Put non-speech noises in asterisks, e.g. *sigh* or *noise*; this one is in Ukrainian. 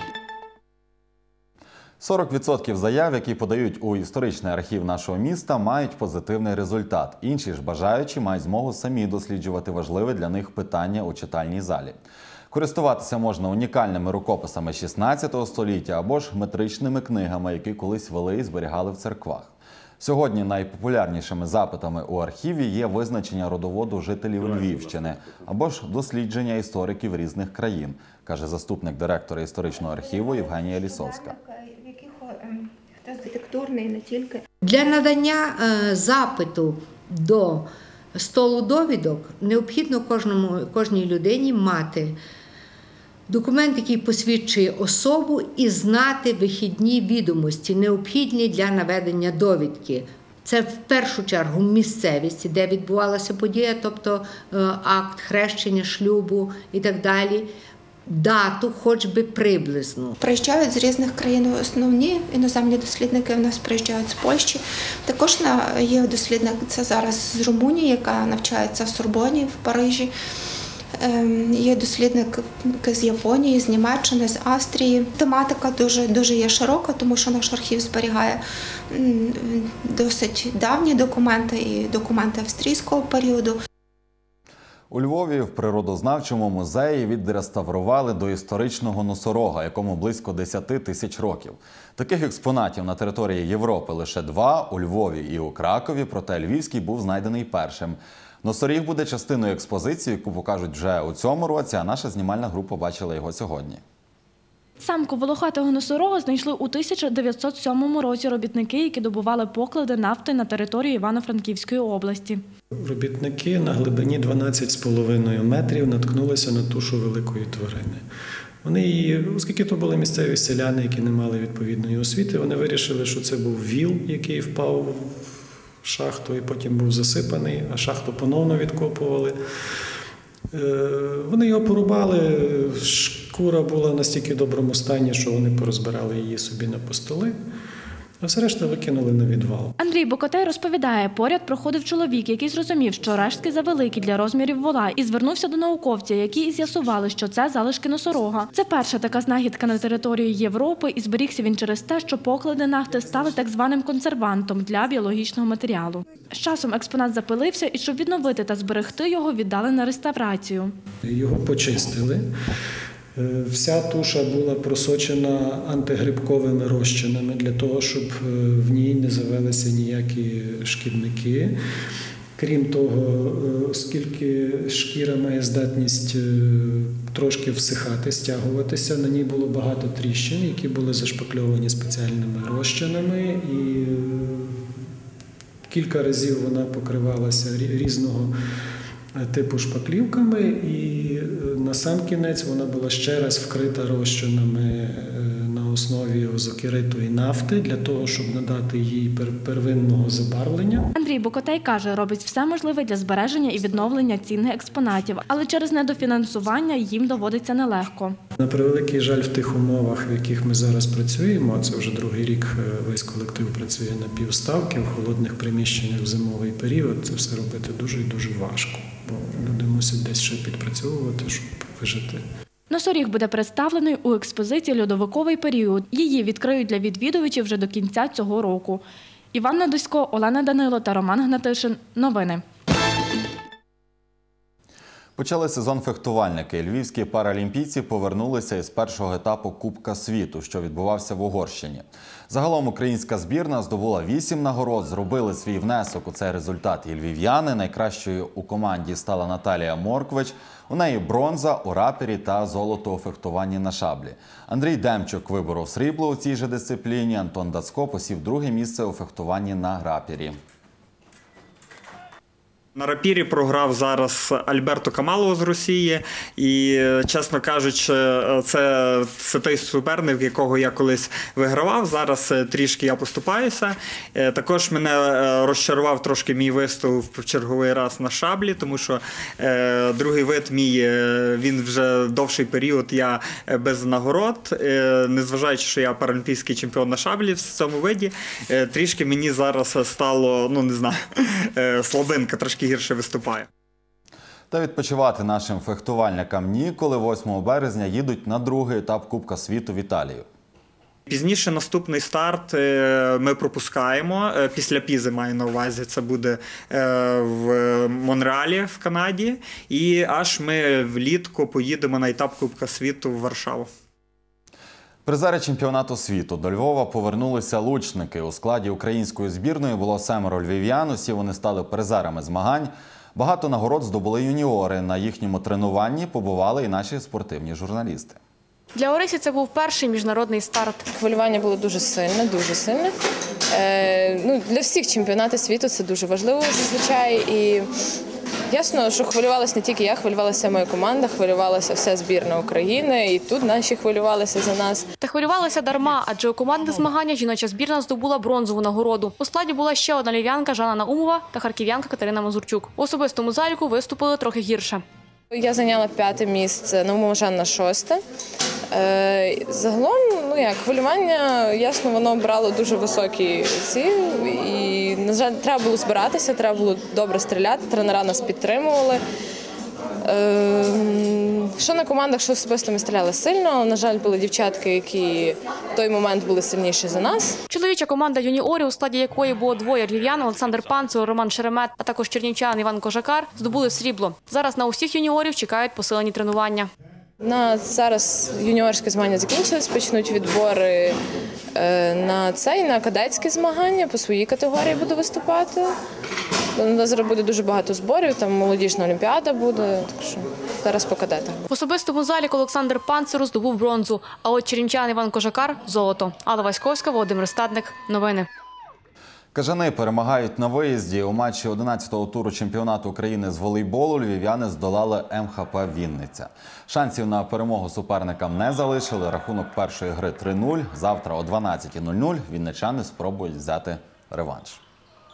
40% заяв, які подають у історичний архів нашого міста, мають позитивний результат. Інші ж бажаючі мають змогу самі досліджувати важливе для них питання у читальній залі. Користуватися можна унікальними рукописами 16 століття або ж метричними книгами, які колись вели і зберігали в церквах. Сьогодні найпопулярнішими запитами у архіві є визначення родоводу жителів Львівщини або ж дослідження істориків різних країн, каже заступник директора історичного архіву Євгенія Лісовська. Архітектурний, не тільки для надання е, запиту до столу довідок необхідно кожному кожній людині мати документ, який посвідчує особу, і знати вихідні відомості, необхідні для наведення довідки. Це в першу чергу місцевість, де відбувалася подія, тобто е, акт хрещення, шлюбу і так далі. Дату, хоч би приблизно. Приїжджають з різних країн основні іноземні дослідники. У нас приїжджають з Польщі. Також є дослідник це зараз з Румунії, яка навчається в Сорбоні в Парижі. Ем, Є дослідник з Японії, з Німеччини, з Австрії. Тематика дуже дуже є широка, тому що наш архів зберігає досить давні документи і документи австрійського періоду. У Львові в природознавчому музеї відреставрували до історичного носорога, якому близько 10 тисяч років. Таких експонатів на території Європи лише два у Львові і у Кракові, проте Львівський був знайдений першим. Носоріг буде частиною експозиції, яку покажуть вже у цьому році. А наша знімальна група бачила його сьогодні. Самку волохатого носорога знайшли у 1907 році робітники, які добували поклади нафти на території Івано-Франківської області. Робітники на глибині 12,5 метрів наткнулися на тушу великої тварини. Вони її, оскільки то були місцеві селяни, які не мали відповідної освіти, вони вирішили, що це був віл, який впав в шахту і потім був засипаний, а шахту поновно відкопували. Е, Вони його порубали, шкура була настільки в доброму стані, що вони порозбирали її собі на постоли, а все решта викинули на відвал. Андрій Бокотей розповідає, поряд проходив чоловік, який зрозумів, що рештки завеликі для розмірів вола, і звернувся до науковців, які з'ясували, що це залишки носорога. Це перша така знахідка на території Європи, і зберігся він через те, що поклади нафти стали так званим консервантом для біологічного матеріалу. З часом експонат запилився, і щоб відновити та зберегти його, віддали на реставрацію. Його почистили. Е, Вся туша була просочена антигрибковими розчинами для того, щоб е, в ній не завелися ніякі шкідники. Крім того, е, оскільки шкіра має здатність трошки всихати, стягуватися, на ній було багато тріщин, які були зашпакльовані спеціальними розчинами, і кілька разів вона покривалася різного типу шпаклівками, і е, на сам кінець вона була ще раз вкрита розчинами е, на основі озокериту і нафти для того, щоб надати їй первинного забарвлення. Андрій Бокотей каже, робить все можливе для збереження і відновлення цінних експонатів, але через недофінансування їм доводиться нелегко. На превеликий жаль, в тих умовах, в яких ми зараз працюємо, це вже другий рік е, весь колектив працює на півставки в холодних приміщеннях в зимовий період. Це все робити дуже і дуже важко, бо люди мусять десь ще підпрацьовувати, щоб вижити. Носоріг буде представлений у експозиції Льодовиковий період. Її відкриють для відвідувачів вже до кінця цього року. Іванна Досько, Олена Данило та Роман Гнатишин. Новини. Почали сезон фехтувальники. Львівські паралімпійці повернулися із першого етапу Кубка світу, що відбувався в Угорщині. Загалом українська збірна здобула вісім нагород, зробили свій внесок у цей результат і львів'яни. Найкращою у команді стала Наталія Морквич. У неї бронза у рапері та золото у фехтуванні на шаблі. Андрій Демчук виборов срібло у цій же дисципліні. Антон Дацко посів друге місце у фехтуванні на рапері. На рапірі програв зараз Альберто Камалово з Росії, і, чесно кажучи, це, це той суперник, якого я колись вигравав. Зараз е, трішки я поступаюся. Е, Також мене е, розчарував трошки мій виступ в черговий раз на шаблі, тому що другий вид мій він вже довший період. Я без нагород. Незважаючи, що я паралімпійський чемпіон на шаблі в цьому виді, трішки мені зараз стало, ну не знаю, *laughs* слабинка, трошки гірше виступає. Та відпочивати нашим фехтувальникам ніколи 8 березня їдуть на другий етап Кубка світу в Італію. Пізніше наступний старт е, ми пропускаємо. Е, Після пізи маю на увазі. Це буде е, в Монреалі в Канаді. І аж ми влітку поїдемо на етап Кубка світу в Варшаву. Призери чемпіонату світу до Львова повернулися лучники. У складі української збірної було семеро львів'ян. Усі вони стали призерами змагань. Багато нагород здобули юніори. На їхньому тренуванні побували і наші спортивні журналісти. Для Орисі це був перший міжнародний старт. Хвилювання було дуже сильне, дуже сильне. Е, ну, для всіх чемпіонатів світу це дуже важливо зазвичай. І ясно, що хвилювалася не тільки я, хвилювалася моя команда, хвилювалася вся збірна України, і тут наші хвилювалися за нас. Та хвилювалася дарма, адже у командних змагання жіноча збірна здобула бронзову нагороду. У складі була ще одна львів'янка Жанна Наумова та харків'янка Катерина Мазурчук. У особистому заліку виступили трохи гірше. Я зайняла п'яте місце, Наумова Жанна шосте. Е, загалом, ну як хвилювання, ясно, воно брало дуже високі ці. І, на жаль, треба було збиратися, треба було добре стріляти. Тренера нас підтримували. Е, що на командах, що особисто ми стріляли сильно. На жаль, були дівчатки, які в той момент були сильніші за нас. Чоловіча команда юніорів, у складі якої було двоє львів'ян Олександр Панцев, Роман Шеремет, а також чернівчан Іван Кожакар, здобули срібло. Зараз на усіх юніорів чекають посилені тренування. На зараз юніорські змагання закінчились, почнуть відбори е, на цей на кадетські змагання. По своїй категорії буду виступати. У зараз буде дуже багато зборів, там молодіжна олімпіада буде. Так що зараз по кадетах. В особистому заліку Олександр Панцеру здобув бронзу, а от чернівчан Іван Кожакар золото. Алла Васьковська, Володимир Стадник. Новини. Кажани перемагають на виїзді. У матчі 11-го туру чемпіонату України з волейболу львів'яни здолали МХП Вінниця. Шансів на перемогу суперникам не залишили. Рахунок першої гри 3-0. Завтра о 12.00 вінничани спробують взяти реванш.